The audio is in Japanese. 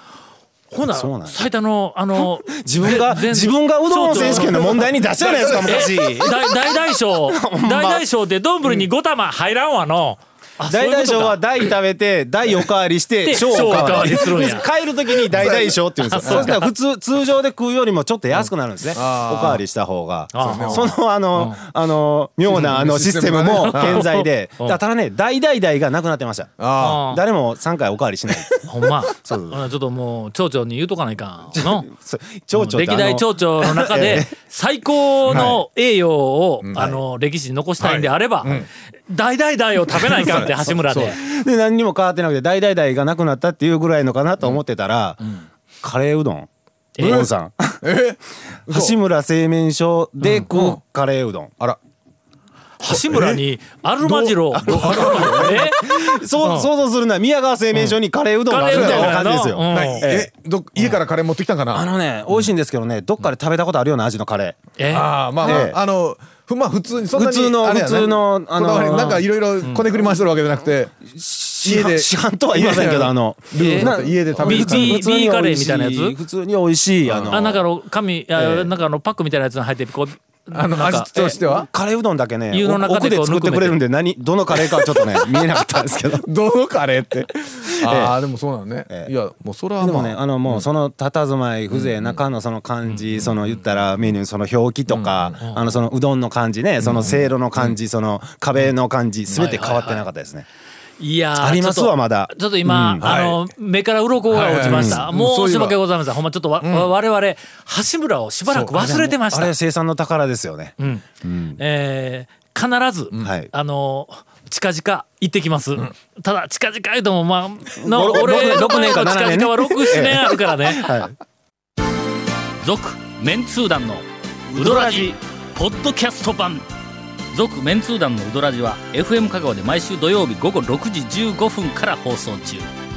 ほなそうなんや最多のあの 自分がぜ全自分がうどんの選手権の問題に出したじゃないですか昔。大大大 小大大小って丼に5玉入らんわの、あそうい大うこと大か小は大食べて大おかわりしでて小おかわり小おかわりするんや帰る時に大大小って言うんですよそうしたら普通通常で食うよりもちょっと安くなるんですねおかわりした方があーそのあのあの妙なあのシステムも 健在でうんだからね大大大がなくなってましたああー誰も3回おかわりしないほんま そうほなちょっともう町長に言うとかないかんのそう 蝶々って歴あの代町長の 中で最高の栄誉を、あの歴史に残したいんであれば、大大大を食べない かんって橋村でで何にも変わってなくて大大大がなくなったっていうぐらいのかなと思ってたらカレーうどんうどんさん橋村製麺所で食うカレーうどんあら。橋村にアルマジロえそう想像するな宮川製麺所にカレーうどんがあるみたいな感じですよ、うん何え、ど家からカレー持ってきたんかな。ああのね美味しいんですけどねどっかで食べたことあるような味のカレえあまあまええああのふまあ普通にそんなに普通のあれやね普通のあのこだわりなんかいろいろこねくり回してるわけじゃなくてー家で市販市販とは言いません けどあのルールだっなた家で食べる感ビじービーカレーみたいなやつ普通に美味しいあのあなんかあの紙、あええなんかあのパックみたいなやつに入ってこうあのなんか味としてはカレーうどんだけね湯の中で奥でこう作ってくれるんで何どのカレーかはちょっ とね見えなかったんですけどどのカレーってああでもそうなのねいやもうそれはでももねうあのもうその佇まい風情中のその感じその言ったらメニューその表記とかあのそのうどんの感じねそのせいろの感じその壁の感じ全て変わってなかったですねいやーありますわちょっとまだちょっと今、うんあの目から鱗が落ちました、はいはいはいもそうう申いえしば訳ございませんほんまちょっとわ、我々橋村をしばらく忘れてましあたれ生産の宝ですよねうんえー必ず、はいあの近々行ってきます、ただ近々言うともまあのろ俺ろ6くろく年年後か近7年ね々は67年あるから ねはい続メンツー団のウドラジポッドキャスト版続メンツー団のウドラジは FM 香川で毎週土曜日午後6時15分から放送中